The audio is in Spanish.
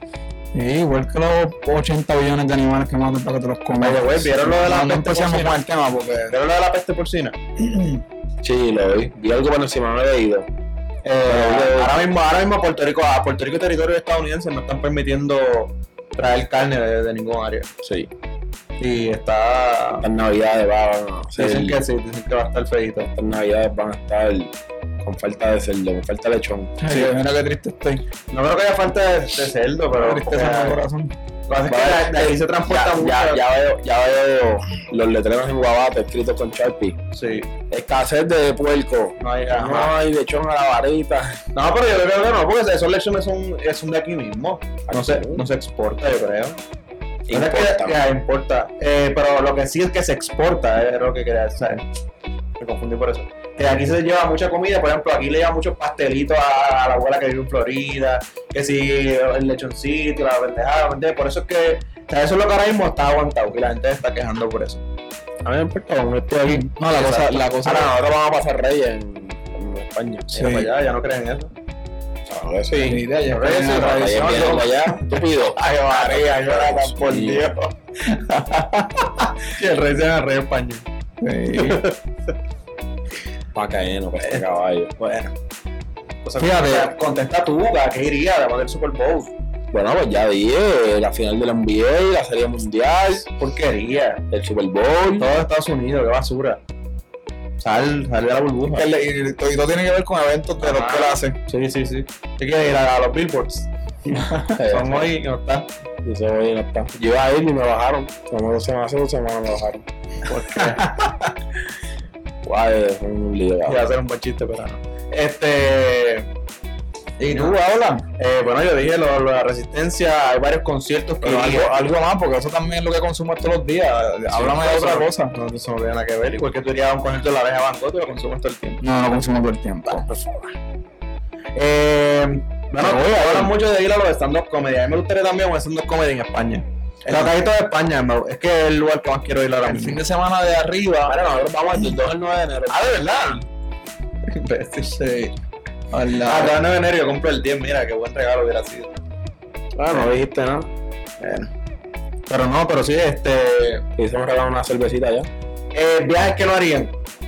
Sí, igual que los 80 billones de animales que matan para que te los comas. Oye, güey, ¿vieron lo de la No, no peste empecemos porcina? con el tema porque. ¿Pero lo de la peste porcina? Sí, lo vi. Vi algo por encima, no lo he leído. Eh, Ah. ahora, mismo, ahora mismo Puerto Rico, a Puerto Rico territorio estadounidense no están permitiendo traer carne de, de ningún área. Sí. Y está. Estas navidades van a ser- Dicen que sí, dicen que va a estar feito. Estas navidades van a estar con falta de cerdo, con falta de lechón. Ay, Dios, mira qué triste estoy. No creo que haya falta de, de cerdo, pero. Qué tristeza en el corazón. Lo que pasa es que de- de ahí se transporta Ya, mucho. ya, ya veo, ya veo los letreros en Guabate escritos con Sharpie. Sí. Escasez de puerco. No hay, No ajá. hay lechón a la varita. No, pero yo creo que no, porque esos lechones son, son de aquí mismo. No se, no se exporta, yo creo. No es que- Importa. ya, importa. Eh, pero lo que sí es que se exporta, eh, es lo que quería saber. Me confundí por eso. Que aquí se lleva mucha comida, por ejemplo, aquí le lleva muchos pastelitos a, a la abuela que vive en Florida, que si el lechoncito, la pendejada, ¿me entiendes? Por eso es que, o sea, eso es lo que ahora mismo está aguantado y la gente se está quejando por eso. A mí me importa, como estoy aquí. No, la cosa, la cosa. Ahora Ah, nosotros vamos a pasar reyes en, en España. Sí. Mira para allá, ya no creen en eso. Claro que Ni sí. idea, ya Pero está en eso, Reyes la tradición, vienen yo- para allá. Estúpido. Ay, María, Jonathan, por Sí. Dios. y el rey se agarró español. Sí. Pa' caer, no, pa' este caballo. Bueno. Cosa Fíjate. que- contesta tú, ¿a qué iría además del Super Bowl? Bueno, pues ya dije, la final de la NBA, la Serie Mundial, Porquería. el Super Bowl. Todo Estados Unidos, qué basura. Sal, sal de la burbuja. Que le- Y y todo tiene que ver con eventos de los Ajá. que la hacen. Sí, sí, sí. ¿Qué quieres ir a, a los billboards? Son hoy no están. Yo se voy y no está. Yo iba a ir y me bajaron. Como dos semanas, hace dos semanas me bajaron. Guay, es un lío. Iba a cabrón. hacer un buen chiste, pero no. Este. ¿Y tú, hablan? eh, bueno, yo dije, lo, lo de la resistencia, hay varios conciertos que. Pero algo, iría. algo más, porque eso también es lo que consumo todos los días. Háblame de eso otra no- cosa. No, eso no tiene nada que ver. Igual que tú irías a un concierto de la abeja Van Gogh, te lo consumes todo el tiempo. No, no consumo todo el tiempo. Eh, bueno, Me voy a hablan ir. mucho de ir a los stand-up comedy. A mí me gustaría también un stand-up comedy en España. En la cajita de España, me- es que es el lugar que más quiero ir ahora El fin mismo. Ah, de semana de arriba. Ahora nosotros vamos del 2 al 9 de enero. Ah, de verdad. Imbécil, sí. Hola. Ah, cada 9 de enero yo compro el 10, mira, qué buen regalo hubiera sido. Eh. Ah, no dijiste nada. Pero no, pero sí, este... Y se me regalaron una cervecita ya. eh, viajes que no harían,